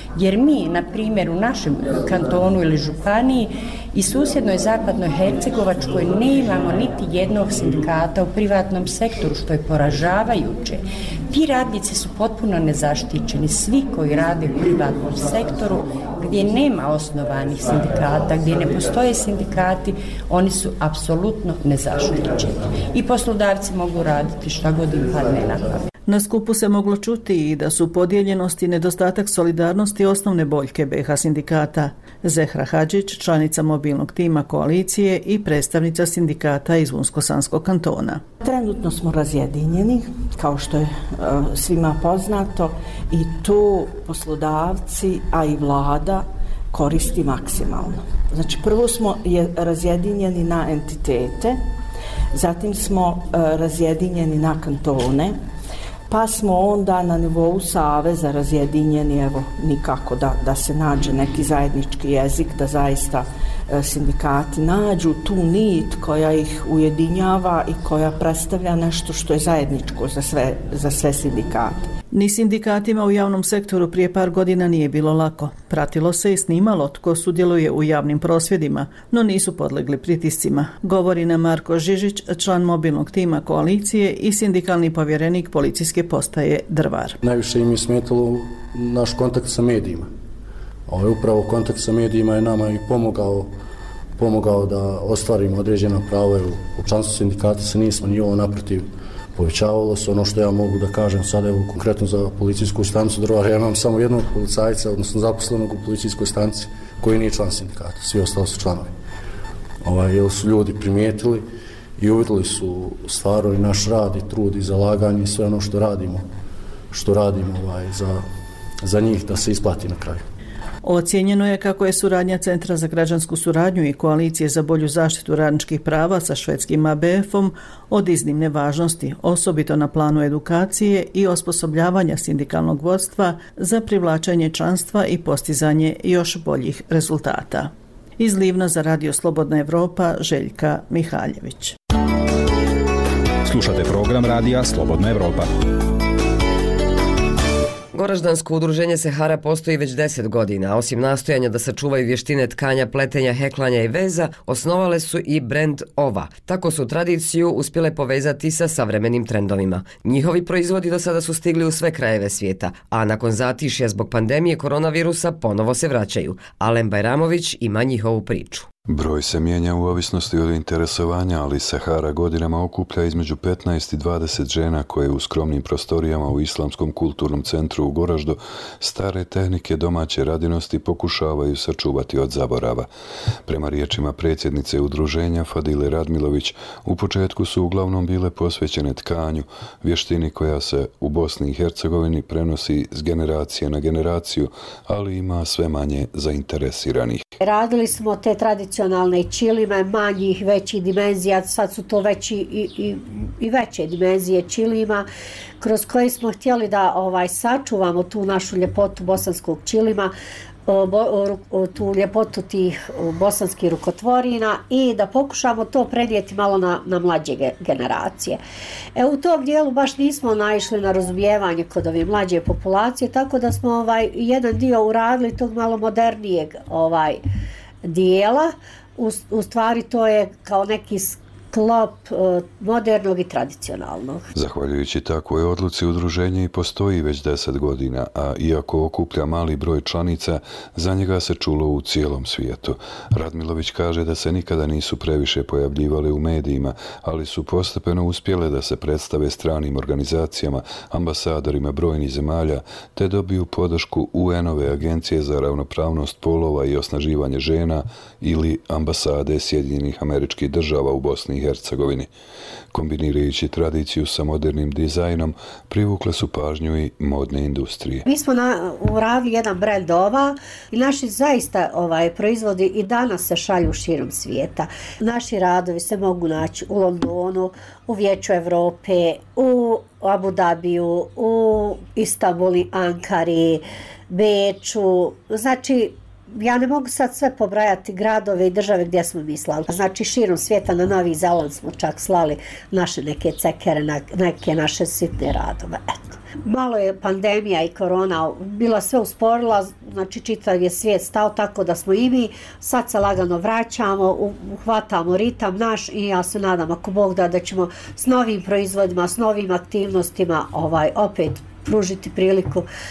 Jer mi, na primjer, u našem kantonu ili županiji i susjednoj zapadnoj Hercegovačkoj ne imamo niti jednog sindikata u privatnom sektoru, što je poražavajuće. Ti radnici su potpuno nezaštićeni, svi koji rade u privatnom sektoru, gdje nema osnovanih sindikata, gdje ne postoje sindikati, oni su apsolutno nezaštićeni. I poslodavci mogu raditi šta god im padne na pamet. Na skupu se moglo čuti i da su podijeljenost i nedostatak solidarnosti osnovne boljke BH sindikata. Zehra Hadžić, članica mobilnog tima koalicije i predstavnica sindikata iz Unsko-Sanskog kantona. Trenutno smo razjedinjeni, kao što je e, svima poznato, i tu poslodavci, a i vlada koristi maksimalno. Znači, prvo smo je razjedinjeni na entitete, zatim smo e, razjedinjeni na kantone, pa smo onda na nivou Saveza razjedinjeni, evo, nikako da, da se nađe neki zajednički jezik, da zaista e, sindikati nađu tu nit koja ih ujedinjava i koja predstavlja nešto što je zajedničko za sve, za sve sindikate. Ni sindikatima u javnom sektoru prije par godina nije bilo lako. Pratilo se i snimalo tko sudjeluje u javnim prosvjedima, no nisu podlegli pritiscima. Govori na Marko Žižić, član mobilnog tima koalicije i sindikalni povjerenik policijske postaje Drvar. Najviše im je smetalo naš kontakt sa medijima. Ovaj upravo kontakt sa medijima je nama i pomogao pomogao da ostvarimo određena prava. U članstvu sindikata se nismo ni ovo naprotiv povećavalo se ono što ja mogu da kažem sad evo konkretno za policijsku stanicu Drvar ja imam samo jednog policajca odnosno zaposlenog u policijskoj stanici koji nije član sindikata, svi ostali su članovi. Ovaj, jer su ljudi primijetili i uvidili su stvarno i naš rad i trud i zalaganje i sve ono što radimo, što radimo ovaj, za, za njih da se isplati na kraju. Ocijenjeno je kako je suradnja Centra za građansku suradnju i koalicije za bolju zaštitu radničkih prava sa švedskim ABF-om od iznimne važnosti, osobito na planu edukacije i osposobljavanja sindikalnog vodstva za privlačenje članstva i postizanje još boljih rezultata. Iz Livna za Radio Slobodna Evropa, Željka Mihaljević. Slušate program Radija Slobodna Evropa. Goraždansko udruženje Sehara postoji već 10 godina. Osim nastojanja da sačuvaju vještine tkanja, pletenja, heklanja i veza, osnovale su i brend Ova. Tako su tradiciju uspjele povezati sa savremenim trendovima. Njihovi proizvodi do sada su stigli u sve krajeve svijeta, a nakon zatišja zbog pandemije koronavirusa ponovo se vraćaju. Alen Bajramović ima njihovu priču. Broj se mijenja u ovisnosti od interesovanja, ali Sahara godinama okuplja između 15 i 20 žena koje u skromnim prostorijama u Islamskom kulturnom centru u Goraždu stare tehnike domaće radinosti pokušavaju sačuvati od zaborava. Prema riječima predsjednice udruženja Fadile Radmilović, u početku su uglavnom bile posvećene tkanju, vještini koja se u Bosni i Hercegovini prenosi s generacije na generaciju, ali ima sve manje zainteresiranih. Radili smo te tradicionalne čilime manjih, većih dimenzija, sad su to veći i, i, i veće dimenzije čilima, kroz koje smo htjeli da ovaj sačuvamo tu našu ljepotu bosanskog čilima, tu ljepotu tih bosanskih rukotvorina i da pokušamo to predjeti malo na, na mlađe generacije. E, u tom dijelu baš nismo naišli na razumijevanje kod ove mlađe populacije, tako da smo ovaj jedan dio uradili tog malo modernijeg ovaj dijela. U, u stvari to je kao neki sklop eh, modernog i tradicionalnog. Zahvaljujući takvoj odluci udruženje i postoji već deset godina, a iako okuplja mali broj članica, za njega se čulo u cijelom svijetu. Radmilović kaže da se nikada nisu previše pojavljivali u medijima, ali su postepeno uspjele da se predstave stranim organizacijama, ambasadorima brojnih zemalja, te dobiju podršku UN-ove agencije za ravnopravnost polova i osnaživanje žena ili ambasade Sjedinjenih američkih država u Bosni i Hercegovini. Kombinirajući tradiciju sa modernim dizajnom, privukle su pažnju i modne industrije. Mi smo na, uradili jedan brand ova i naši zaista ovaj proizvodi i danas se šalju širom svijeta. Naši radovi se mogu naći u Londonu, u Vijeću Evrope, u Abu Dhabiju, u Istanbuli, Ankari, Beču, znači ja ne mogu sad sve pobrajati gradove i države gdje smo mi slali. Znači širom svijeta na Novi Zeland smo čak slali naše neke cekere, neke naše sitne radove. Eto. Malo je pandemija i korona bila sve usporila, znači čitav je svijet stao tako da smo i mi sad se lagano vraćamo, uhvatamo ritam naš i ja se nadam ako Bog da da ćemo s novim proizvodima, s novim aktivnostima ovaj opet pružiti priliku